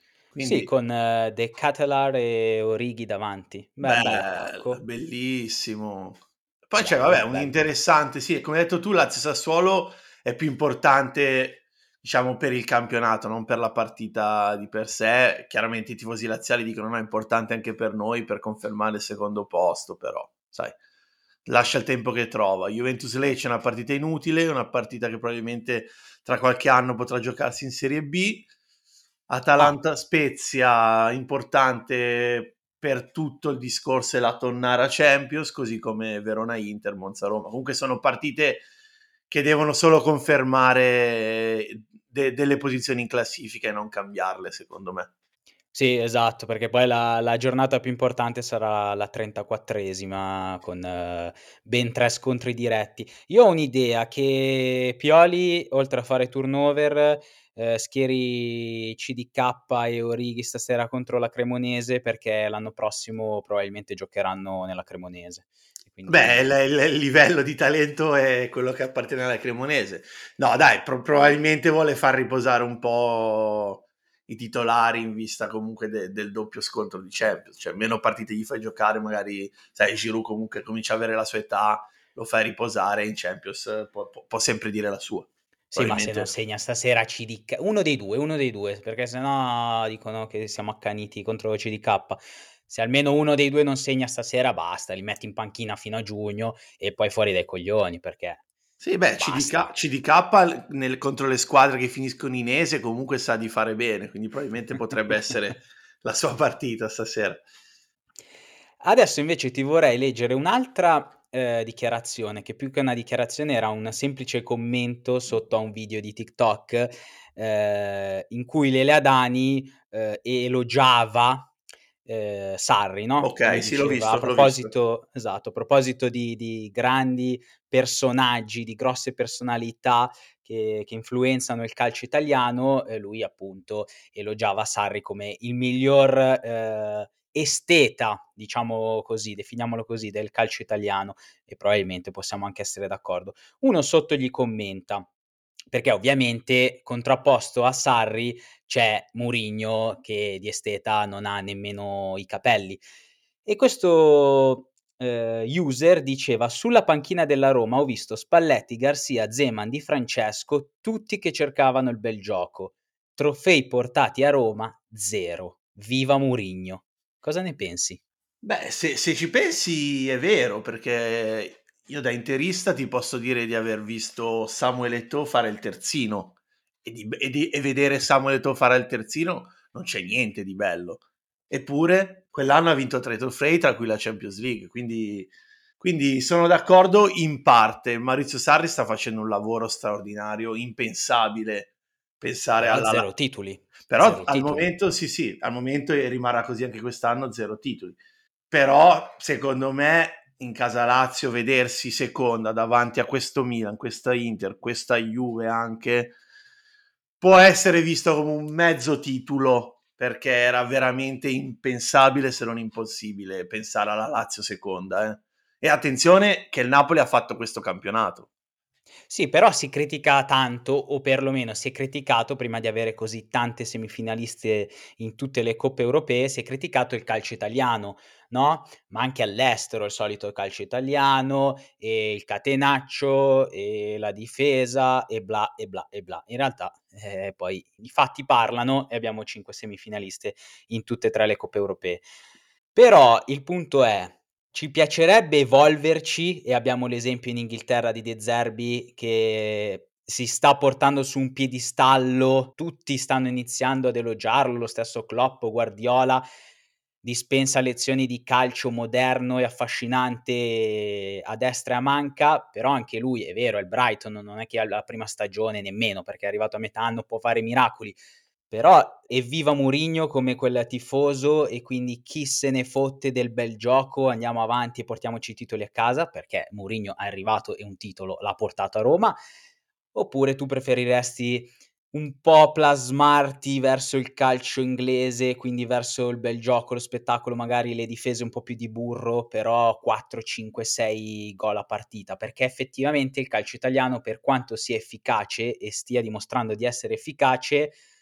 Quindi, Sì, con eh, De Catalar e Orighi davanti. Bel bello, bellissimo. Poi c'è, Bello, vabbè, un bello. interessante, sì, come hai detto tu, Lazio Sassuolo è più importante, diciamo, per il campionato, non per la partita di per sé. Chiaramente i tifosi laziali dicono no, è importante anche per noi per confermare il secondo posto, però, sai, lascia il tempo che trova. Juventus Lecce è una partita inutile, una partita che probabilmente tra qualche anno potrà giocarsi in Serie B. Atalanta Spezia importante per tutto il discorso e la tonnara Champions, così come Verona Inter, Monza Roma. Comunque sono partite che devono solo confermare de- delle posizioni in classifica e non cambiarle, secondo me. Sì, esatto, perché poi la, la giornata più importante sarà la 34esima con eh, ben tre scontri diretti. Io ho un'idea che Pioli, oltre a fare turnover, eh, schieri CDK e Orighi stasera contro la Cremonese perché l'anno prossimo probabilmente giocheranno nella Cremonese. Quindi- Beh, il, il- livello di talento è quello che appartiene alla Cremonese. No, dai, pro- probabilmente vuole far riposare un po' i titolari in vista comunque de- del doppio scontro di Champions. Cioè, meno partite gli fai giocare, magari, sai, Giroud comunque comincia a avere la sua età, lo fai riposare in Champions, può, può- può sempre dire la sua. Sì, ma se non segna stasera CDK, uno dei due, uno dei due, perché sennò dicono che siamo accaniti contro CDK. Se almeno uno dei due non segna stasera, basta, li metti in panchina fino a giugno e poi fuori dai coglioni, perché Sì, beh. CDK, CDK nel- contro le squadre che finiscono in ese comunque sa di fare bene, quindi probabilmente potrebbe essere la sua partita stasera. Adesso invece ti vorrei leggere un'altra eh, dichiarazione, che più che una dichiarazione era un semplice commento sotto a un video di TikTok eh, in cui Lele Adani eh, elogiava eh, Sarri, no? Ok, Lui sì, l'ho diceva, visto, A l'ho proposito, esatto, a proposito di, di grandi personaggi, di grosse personalità che, che influenzano il calcio italiano, eh, lui appunto elogiava Sarri come il miglior eh, esteta, diciamo così, definiamolo così, del calcio italiano e probabilmente possiamo anche essere d'accordo. Uno sotto gli commenta, perché ovviamente contrapposto a Sarri c'è Mourinho che di esteta non ha nemmeno i capelli. E questo eh, user diceva sulla panchina della Roma ho visto Spalletti, Garcia, Zeman, Di Francesco, tutti che cercavano il bel gioco. Trofei portati a Roma, zero. Viva Mourinho. Cosa ne pensi? Beh, se, se ci pensi è vero, perché io da interista ti posso dire di aver visto Samuel Eto'o fare il terzino e, di- e di- e vedere Samuel Eto'o fare il terzino non c'è niente di bello. Eppure quell'anno ha vinto tre trofei, tra cui la Champions League, quindi, quindi sono d'accordo in parte. Maurizio Sarri sta facendo un lavoro straordinario, impensabile pensare Però alla... zero titoli. Però Zero al titoli. momento sì, sì, al momento rimarrà così anche quest'anno, zero titoli. Però secondo me in casa Lazio vedersi seconda davanti a questo Milan, questa Inter, questa Juve anche può essere visto come un mezzo titolo perché era veramente impensabile se non impossibile pensare alla Lazio seconda. eh. E attenzione che il Napoli ha fatto questo campionato. Sì, però si critica tanto, o perlomeno si è criticato prima di avere così tante semifinaliste in tutte le coppe europee, si è criticato il calcio italiano, no, ma anche all'estero il solito calcio italiano, e il catenaccio, e la difesa, e bla, e bla, e bla. In realtà, eh, poi i fatti parlano e abbiamo 5 semifinaliste in tutte e 3 le coppe europee. Però il punto è, ci piacerebbe evolverci e abbiamo l'esempio in Inghilterra di De Zerbi che si sta portando su un piedistallo, tutti stanno iniziando ad elogiarlo, lo stesso Klopp, Guardiola, dispensa lezioni di calcio moderno e affascinante a destra e a manca, però anche lui, è vero, il Brighton, non è che alla prima stagione nemmeno, perché è arrivato a metà anno, può fare miracoli, però evviva Mourinho come quel tifoso e quindi chi se ne fotte del bel gioco, andiamo avanti e portiamoci i titoli a casa, perché Mourinho è arrivato e un titolo l'ha portato a Roma, oppure tu preferiresti un po' plasmarti verso il calcio inglese, quindi verso il bel gioco, lo spettacolo, magari le difese un po' più di burro, però 4, 5, 6 gol a partita, perché effettivamente il calcio italiano, per quanto sia efficace e stia dimostrando di essere efficace,